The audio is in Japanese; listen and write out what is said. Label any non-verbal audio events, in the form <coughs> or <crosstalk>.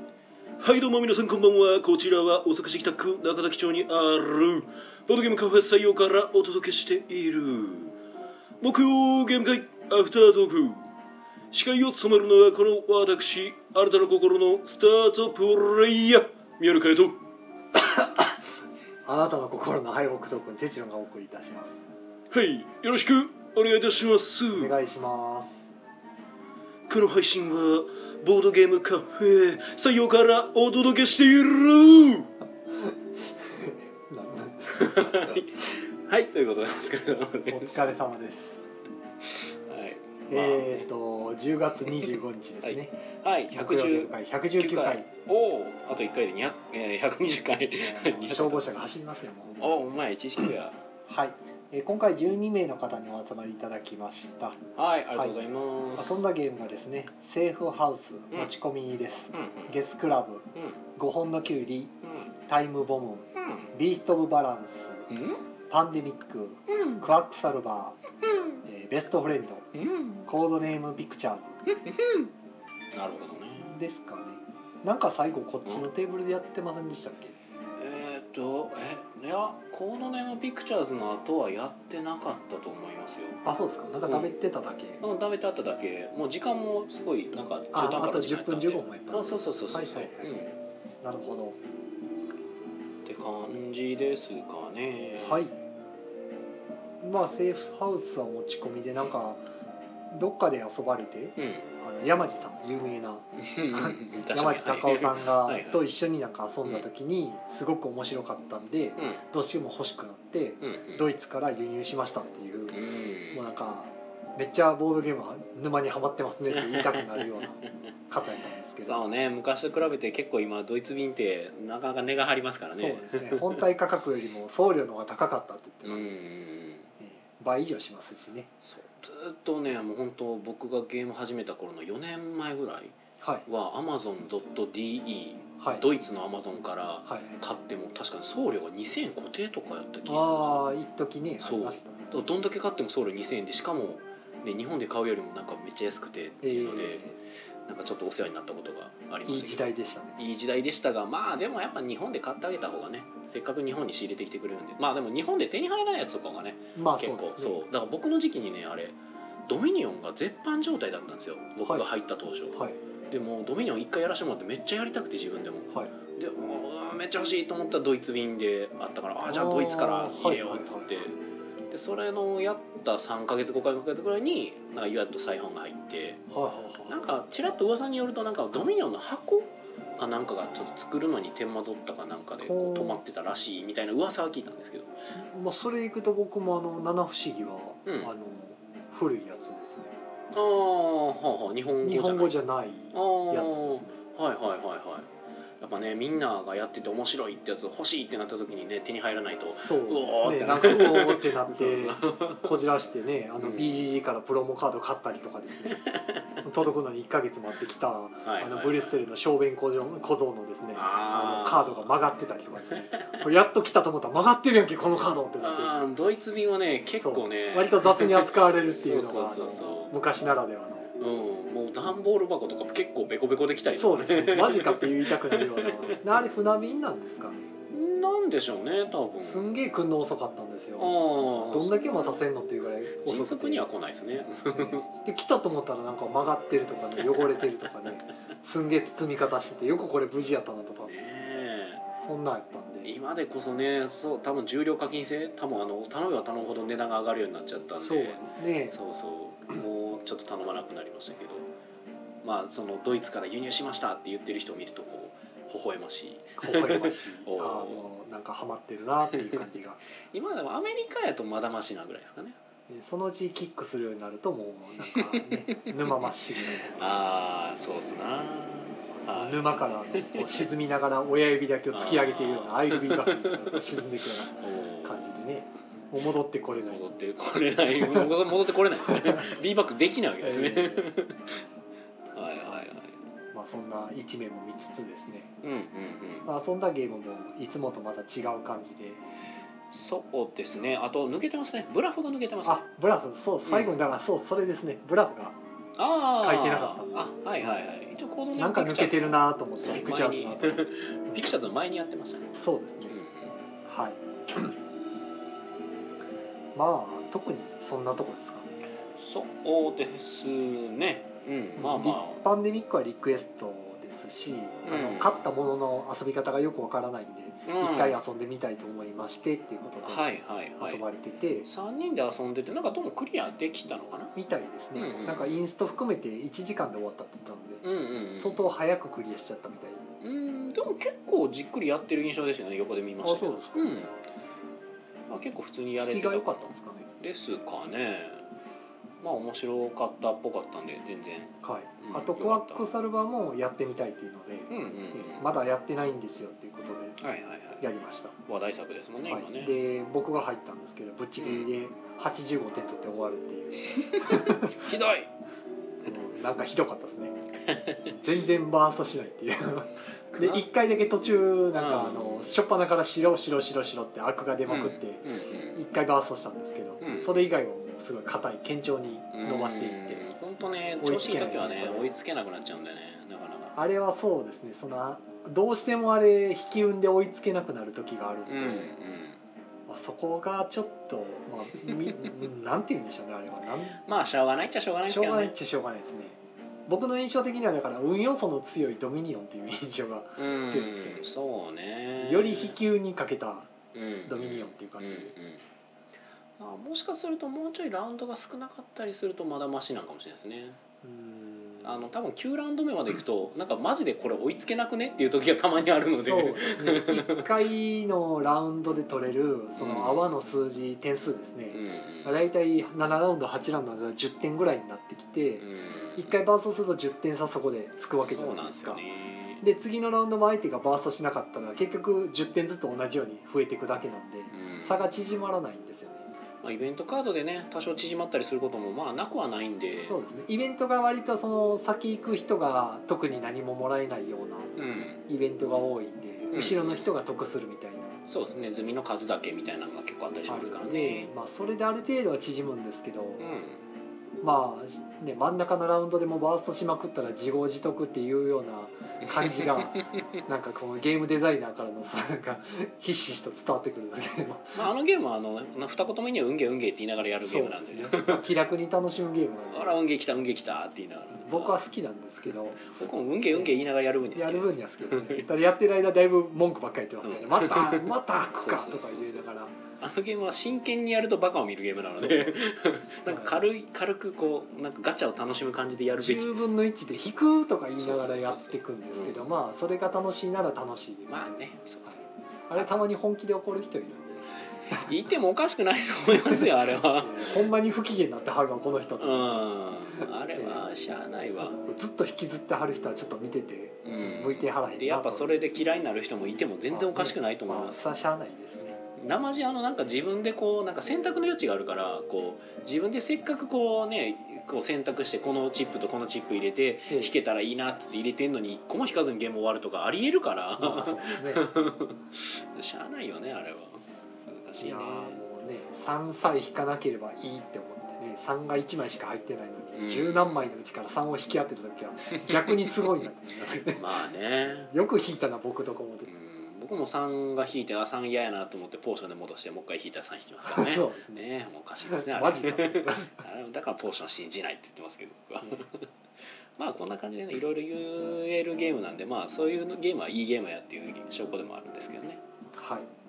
はいどうも皆さんこんばんはこちらは大阪市北区中崎町にあるボードゲームカフェ採用からお届けしている木曜ゲーム会アフタートーク司会を務めるのはこの私あなたの心のスタートプレイヤー宮野佳代とあなたの心の敗北トークンテチロンがお送りいたしますはいよろしくお願いいたしますお願いしますこの配信はボードゲームカフェ採用からお届けしているななはいということでお疲れ様おです、は疲れ様ですいまあえっ、ー、と10月25日ですね、はい119 119回119回おおあと1回で200、えー、120回えー消防車が走りますよもうおお前知識がはい、えー今回12名の方にお集まりいただきましたはいありがとうございます、遊んだゲームがですねセーフハウス持ち込みです、うんうんゲスクラブうん5本のキュウリうタイムボムんビースト・オブ・バランスうんパンデミックうんクワックサルバー、えーベストフレンドうんコードネームピクチャーズなるほどねですかねなんか最後こっちのテーブルでやってませんでしたっけえー、っとえいやコードネームピクチャーズの後はやってなかったと思いますよあそうですかなんか食べてただけ、うん、食べてあっただけもう時間もすごいなんかあ中途半あ端とな時間10分やったんで15分やったあそうそうそうそうそう、はいはいはいうん、なるほって感じですかねどはいまあセーフハウスは持ち込みでなんかどっかで遊ばれてうんあの山地さん有名な <laughs> 確か山に地隆夫さんがはいはいと一緒になんか遊んだ時にすごく面白かったんでうんどうしても欲しくなってうんうんドイツから輸入しましたっていううんもうなんかめっちゃボードゲームは沼にはまってますねって言いたくなるような方やったんですけどそうね昔と比べて結構今ドイツ便ってなかなか値が張りますからねそうですね本体価格よりも送料の方が高かったって言ってまうんす、ね倍以上しますしねそうずっとねもう本当僕がゲーム始めた頃の4年前ぐらいはいは Amazon.de はいドイツの Amazon からはい買っても確かに送料が2000円固定とかやった気がするんですよああ一時ねありましたねだからどんだけ買っても送料2000円でしかも、ね、日本で買うよりもなんかめっちゃ安くてってえいうので、ーなんかちょっとお世話になったことがありまいいし時たけど代でしたねいい時代でしたがまあでもやっぱ日本で買ってあげた方がねせっかく日本に仕入れてきてくれるんでまあでも日本で手に入らないやつとかがねまあそ結う構ですそう,、ねだから僕の時期にねあれドミニオンが絶版状態だったんですよ僕が入った当初、はいでもうドミニオン一回やらせてもらってめっちゃやりたくて自分でもはいでうわめっちゃ欲しいと思ったらドイツ便であったからあじゃあドイツから入れようっつって、はいはいでそれのやった3か月5か月ぐらいになんかやっと再販が入ってはいなんかちらっと噂によるとなんかドミニオンの箱かなんかがちょっと作るのに手間取ったかなんかでこほうう止まってたらしいみたいな噂は聞いたんですけどまあそれいくと僕もあの七不思議は、うんあの古いやつですねああはあはあ日本語じ日ゃない本語じゃないやあーつですねはいはいはいはいやっぱねみんながやってて面白いってやつ欲しいってなった時にね手に入らないとうそうおーですってねななんかこうってなってそうこじらしてねあうのん BGG からプロモカード買ったりとかです <laughs> ね届くのに1ヶ月待ってきたあはいはいのブリュッセルの小便小僧小僧のですねあーあのカードが曲がってたりとかですねこれやっと来たと思ったら曲がってるやんけこのカードってなっあードイツ便はねて結構ねそう割と雑に扱われるっていうのそがうあそうそうそうの昔ならではのうん、もう段ボール箱とか結構ベコベコできたりとそかうですねマジかって言いたくなるようなあれ船便なんですかねなんでしょうね多分すんげえ来んの遅かったんですあよあどんだけ待たせんのっていうぐらい遅くて迅速には来ないですねで来たと思ったらなんか曲がってるとか <laughs> ね汚れてるとかねすんげえ包み方しててよくこれ無事やったなとかねえそんなんやったんで今でこそねそう多分重量課金制多分あの頼めば頼むほど値段が上がるようになっちゃったんでそうですねそうそうもうちょっと頼まなくなりましたけどまあそのドイツから輸入しましたって言ってる人を見るとこう微笑ましい微笑ましい <laughs> おうああもうなんかハマってるなっていう感じ <laughs> が今でもアメリカやとまだましなぐらいですかねでそのうちキックするようになるともうなんか <laughs> ね沼まっしぐああそうっすなはい沼からのこう沈みながら親指だけを突き上げているようなアイルビーバッグみたいなのが沈んでいくようなおー感じでねもう戻ってこれない戻ってこれない戻戻ってこれない <laughs> ですね B バックできないわけですえね、ーはいはいはい <laughs> まあそんな一面も見つつですねうんうんうんまあ遊んだゲームもいつもとまた違う感じでそうですねあと抜けてますねブラフが抜けてますねあブラフそう最後にだからそうそれですねブラフがああ書いてなかったあはいはいはい一応コードネームなんか抜けてるなと思ってそうピク <laughs> チャーズの後前ピクチャーズの前にやってましたね、そうですねはい <coughs> まあ特にそんなとこですかねそうですねうんまあまあパンデミックはリクエストですし、あうんの買ったものの遊び方がよくわからないんでうん一、回遊んでみたいと思いましてっていうことはでいはいは遊いばれてて、 3人で遊んでてなんかどうもクリアできたのかなみたいですね、うんうんなんかインスト含めて1時間で終わったって言ったので、うんうんうん相当早くクリアしちゃったみたいうんでも結構じっくりやってる印象ですよね横で見ましたけどあそうですかうんまあ、結構普通にやれ引てきたが良かったんですかねですかねまあ面白かったっぽかったんで全然はい、うんあと良クかワったックサルバーもやってみたいっていうので、うんうんうんまだやってないんですよっていうことではいはいはやりました、い話題作ですもんね、はい今ねで僕が入ったんですけどぶっちぎりで85点取って終わるって <laughs> いう、ひどいうんなんかひどかったです <laughs> ね全然バーストしないっていうで1回だけ途中なんかあの初っ端から「白白白白」ってアクが出まくって、うんうん一回バーストしたんですけど、うんそれ以外はもうすごい硬い堅調にうん伸ばしていって、本当ね追調い子ついいけない時はねそれ追いつけなくなっちゃうんだよねなかなかあれはそうですねそのどうしてもあれ引き運で追いつけなくなる時があるんで、うんうんまあ、そこがちょっと、まあ、み <laughs> なんて言うんでしょうねあれはなまあしょうがないっちゃしょうがないんでしすょけうどがないっねちゃしょうがないですね僕の印象的にはだから運要素の強いドミニオンっていう印象がうん強いですけどそうねより引き運にかけたうんドミニオンっていう感じでうんうんまあ、もしかするともうちょいラウンドが少なかったりするとまだマシなんかもしれないですねうーんあの多分9ラウンド目までいくとなんかマジでこれ追いつけなくねっていう時がたまにあるのでそうですね1回のラウンドで取れるそうんの泡の数字点数ですうんね、うんまあ、大体7ラウンド8ラウンドで10点ぐらいになってきて、うん1回バーストすると10点差そこでつくわけじゃそうななでいんですすかよねで次のラウンドも相手がバーストしなかったら結局10点ずつ同じように増えていくだけなんでうん差が縮まらないんですよね、まあ、イベントカードでね多少縮まったりすることもまあなくはないんでそうですねイベントが割とその先行く人が特に何ももらえないようなうんイベントが多いんでうん後ろの人が得するみたいなそうですねネズミの数だけみたいなのが結構あったりしあまするからのでね、まあ、それである程度は縮むんですけど、うんまあね真ん中のラウンドでもバーストしまくったら自業自得っていうような感じ <laughs> がなんかこのゲームデザイナーからのさなんかひしひしと伝わってくるんだけどまあ、あのゲームはあのな二言目には「運ゲー運ゲー」って言いながらやるゲームなんでねそうですね気楽に楽しむゲームあなんらで運ゲー来た運ゲー来たって言いながら僕は好きなんですけど僕も運ゲー運ゲー言いながらやる分にはや好きるで分すには好きですねただやってる間だいぶ文句ばっかり言ってますからねまたまた来っか <laughs> そうとそかうそうそう言いながらあのゲームは真剣にやるとバカを見るゲームなので <laughs> なんか軽い軽くこうなんかガチャを楽しむ感じでやるべき10で分すの1で引くとか言いながらそうそうそうそうやっていくんですけどうんまあそれが楽しいなら楽しいですまあねそうそうあれたまに本気で怒る人いるんで言ってもおかしくないと思いますよあれはほんまに不機嫌になってはるわこの人うんあれはしゃあないわずっと引きずってはる人はちょっと見ててうん向いてはらへんなとでやっぱそれで嫌いになる人もいても全然おかしくないと思いますまあしゃあないですねなまじあのなんか自分でこうなんか選択の余地があるからこう自分でせっかくこうねこう選択してこのチップとこのチップ入れてええ引けたらいいなっつって入れてんのに一個も引かずにゲーム終わるとかありえるから、まあそうですねしゃあないよねあれは難しいい <laughs> ねやーもうね3さえ引かなければいいって思ってね3が1枚しか入ってないのうんに十、何枚のうちから3を引き当てた時は逆にすごいなって思いますよね <laughs> まあねよく引いたな僕とこもでう、ん僕も3が引いてあ3嫌やなと思ってポーションで戻してもう一回引いたら3引きますから <laughs> ねそうですねねもうおかしいですねあれマジ <laughs> かあれだからポーション信じないって言ってますけど <laughs> 僕はまあこんな感じでねいろいろ言えるゲームなんでまあそういうゲームはいいゲームやっていう証拠でもあるんですけどねは